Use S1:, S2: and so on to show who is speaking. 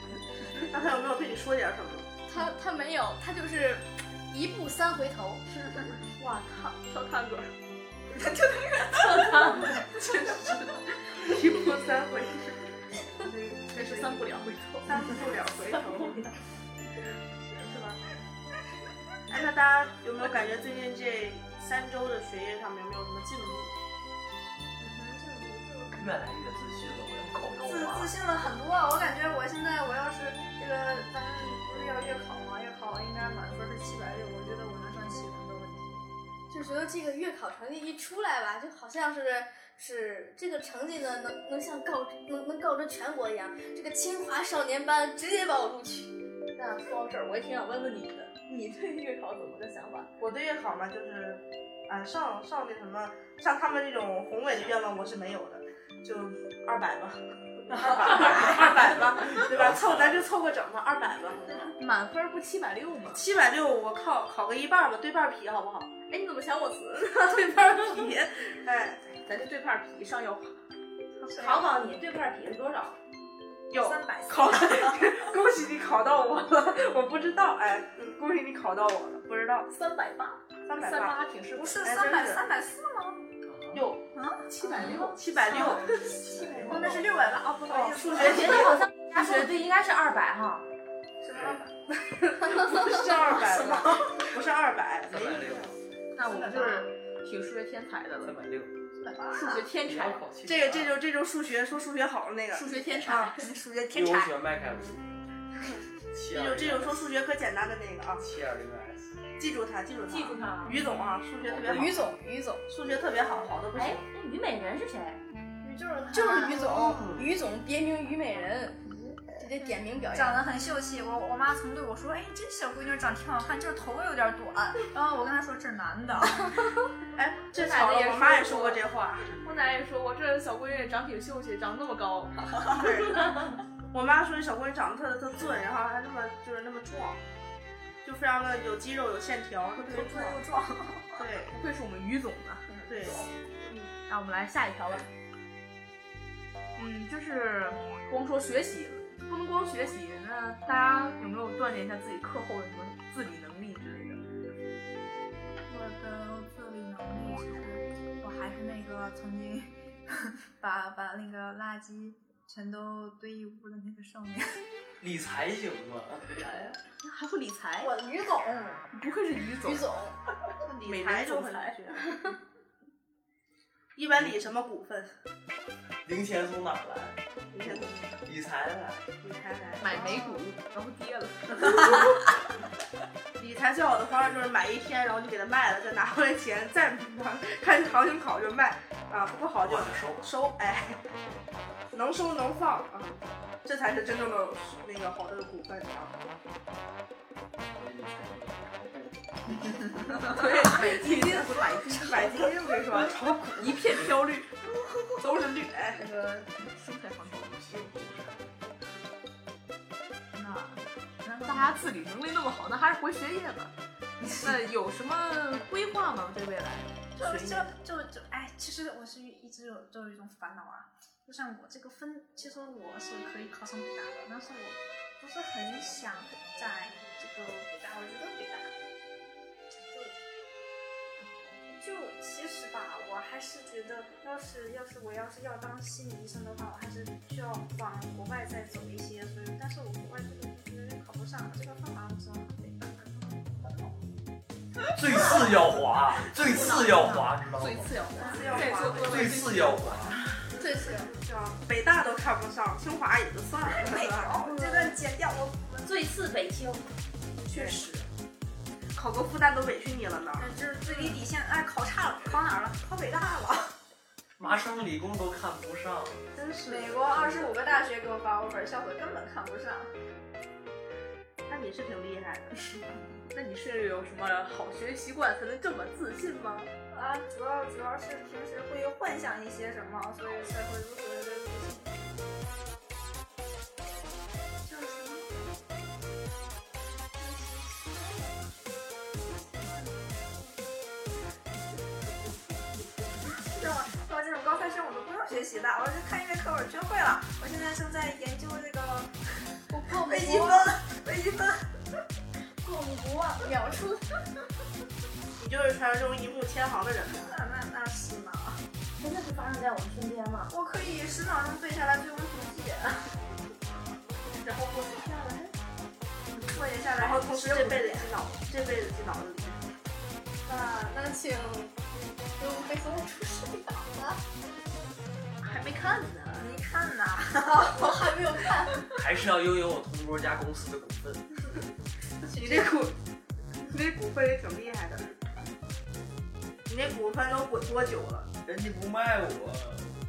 S1: 那他有没有对你说点什么？
S2: 她她没有，她就是一步三回头。
S3: 哇靠，跳探戈，
S1: 一步三回，
S3: 这是三步两回头。
S1: 三步两回头，是吧？哎，那大家有没有感觉最近这三周的学业上面有没有什么进步？
S4: 越来越自信了，我要考
S5: 自
S4: 上
S5: 自
S4: 啊！
S5: 信了很多啊！我感觉我现在我要是这个，咱们不是要月考吗？月考应该满分是七百六，我觉得我能上七分没问题。
S2: 就觉得这个月考成绩一出来吧，就好像是是这个成绩呢，能能像告能能告知全国一样，这个清华少年班直接把我录取。
S3: 那说到这儿，我也挺想问问你的，你对月考怎么个想法？
S1: 我对月考嘛，就是，啊，上上那什么，像他们这种宏伟的愿望我是没有的，就二百吧，二百吧，对吧？凑咱就凑个整吧，二百吧，
S3: 满分不七百六吗？
S1: 七百六，我靠，考个一半吧，对半皮好不好？
S3: 哎，你怎么想我 词？对半儿皮，
S1: 哎，
S3: 咱就对半儿皮上药花。
S6: 考考你对半比是多少？
S1: 有
S6: 三百四。
S1: 考，恭喜你考到我了，我不知道，哎，嗯恭喜你考到我了，不知道，
S3: 三百八，
S1: 三百
S3: 三
S1: 八，
S3: 八挺适合。
S5: 不是
S1: 哎
S5: 三百
S1: 真是
S5: 三百四吗？
S1: 哟，
S5: 啊
S3: 七百六，啊
S1: 七百 六，
S5: 哦，那是六百八哦，不好意
S1: 哦，
S5: 思，
S1: 数
S6: 我
S1: 学
S6: 觉得好像大学对应该是二百哈。
S5: 是二百。
S1: 不是二百吧？不是二百，没
S4: 三百六，
S3: 那我们就是挺数学天才的
S4: 三
S3: 了，
S4: 百六，
S3: 数学天
S4: 你
S3: 才
S4: 要，考七
S1: 这个这就这就数学说数学好的那个，
S3: 数学天才。
S1: 啊，
S5: 数学
S4: 流血迈开舞，七
S1: 这
S4: 二
S1: 就这
S4: 零
S1: 就说数学可简单的那个啊，
S4: 七二零 S，
S1: 记住它，记住它，
S3: 记住它
S1: 于总啊，数学特别好，
S2: 于总，于总
S1: 数学特别好，好的不行
S6: 哎，。那虞美人是谁？
S5: 啊
S2: 就是于总，于总别名于美人，这得点名表
S5: 长
S2: 扬。
S5: 得很秀气，我我妈曾对我说：“哎，这小闺女长挺好看，就是头发有点短。”然
S3: 哦
S5: 后我跟她说：“这是男的。
S1: 哎，这巧了，我妈也说过这话。
S3: 我奶奶也说我这小闺女长挺秀气，长那么高。
S1: 对，我妈说这小闺女长得特特俊，然后还那么就是那么壮，就非常的有肌肉有线条，特别壮。
S5: 又壮，
S1: 对
S3: 不愧是我们于总呢。
S1: 对，
S3: 那我们来下一条吧。嗯，就是光说学习了，不能光学习。那大家有没有锻炼一下自己课后的什么自理能力之类的？
S5: 我的自理能力其实我还是那个曾经 把把那个垃圾全都堆一屋的那个少年。
S4: 理财行吗？
S3: 还会理财？
S2: 我于总，
S3: 不愧是于总
S2: 于。总，
S1: 理财就很绝。 一般理什么股份？
S4: 零钱从哪儿来？理
S1: 理财
S4: 财来。
S1: 理财来。
S3: 买美股，然后跌了。
S1: 理财最好的方式就是买一天，然后就给它卖了，再拿回来钱，再拿看行情好就卖啊，不好就
S4: 我收
S1: 收，哎， 能收能放啊，这才是真正的那个好的股份啊。 对，买基金，买基金，买基金，我跟你说，炒股
S3: 一片飘 绿，
S1: 都是绿，哎，
S3: 那个生态环保。那那大家自理能力那么好，那还是回学业吧。那有什么规划吗？对未来？
S5: 就就就就哎，其实我是一直有都有一种烦恼啊，就像我这个分，其实我是可以考上北大的，但是我不是很想在这个北大，我觉得北大就就其实吧，我还是觉得，要是要是我要是要当心理医生的话，我还是需要往国外再走一些，所以但是我国外这个就是考不上，这个方法我只能考北大。
S4: 最次要滑，最次要滑，知道吗
S3: 最？次要的，
S1: 最次要的
S4: 最次要滑，
S2: 最次
S1: 是吧？北大都看不上，清华也就算了，是吧
S5: 哦，这段剪掉我。
S6: 最次北清。
S1: 确实，考个复旦都委屈你了呢。
S5: 这嗯是最低底线，哎，考差了，考哪儿了？考北大了。
S4: 麻省理工都看不上。
S5: 美国二十五个大学给我发 offer，校友根本看不上。
S1: 哎那你是挺厉害的。
S3: 那你是有什么好学习习惯才能这么自信吗？
S5: 啊，主要主要是平时会幻想一些什么，所以才会如此的自信。像我像我这种高材生，我都不用学习的，我就看音乐课我就学会了。我现在正在研究这个
S2: 我过
S5: 微积分，微积分。
S2: 过国
S1: 啊
S2: 秒出，
S1: 你就是传说中一目千行的人呗。
S5: 那那那是呢，
S6: 真的是发生在我们身边吗？
S5: 我可以十秒钟背下来《追风图记》，
S1: 然后我
S5: 下来，我也下来，
S1: 然后同时这辈
S5: 15
S1: 子记脑，这辈子记脑子里。
S2: 那那请给我们背诵出师表吧。
S3: 还没看呢，
S5: 你看呐，
S2: 我还没有看，
S4: 还是要拥有我同桌家公司的股份。
S1: 你这股，你这股份也挺厉害的。你那股份都滚多久了？
S4: 人家不卖我，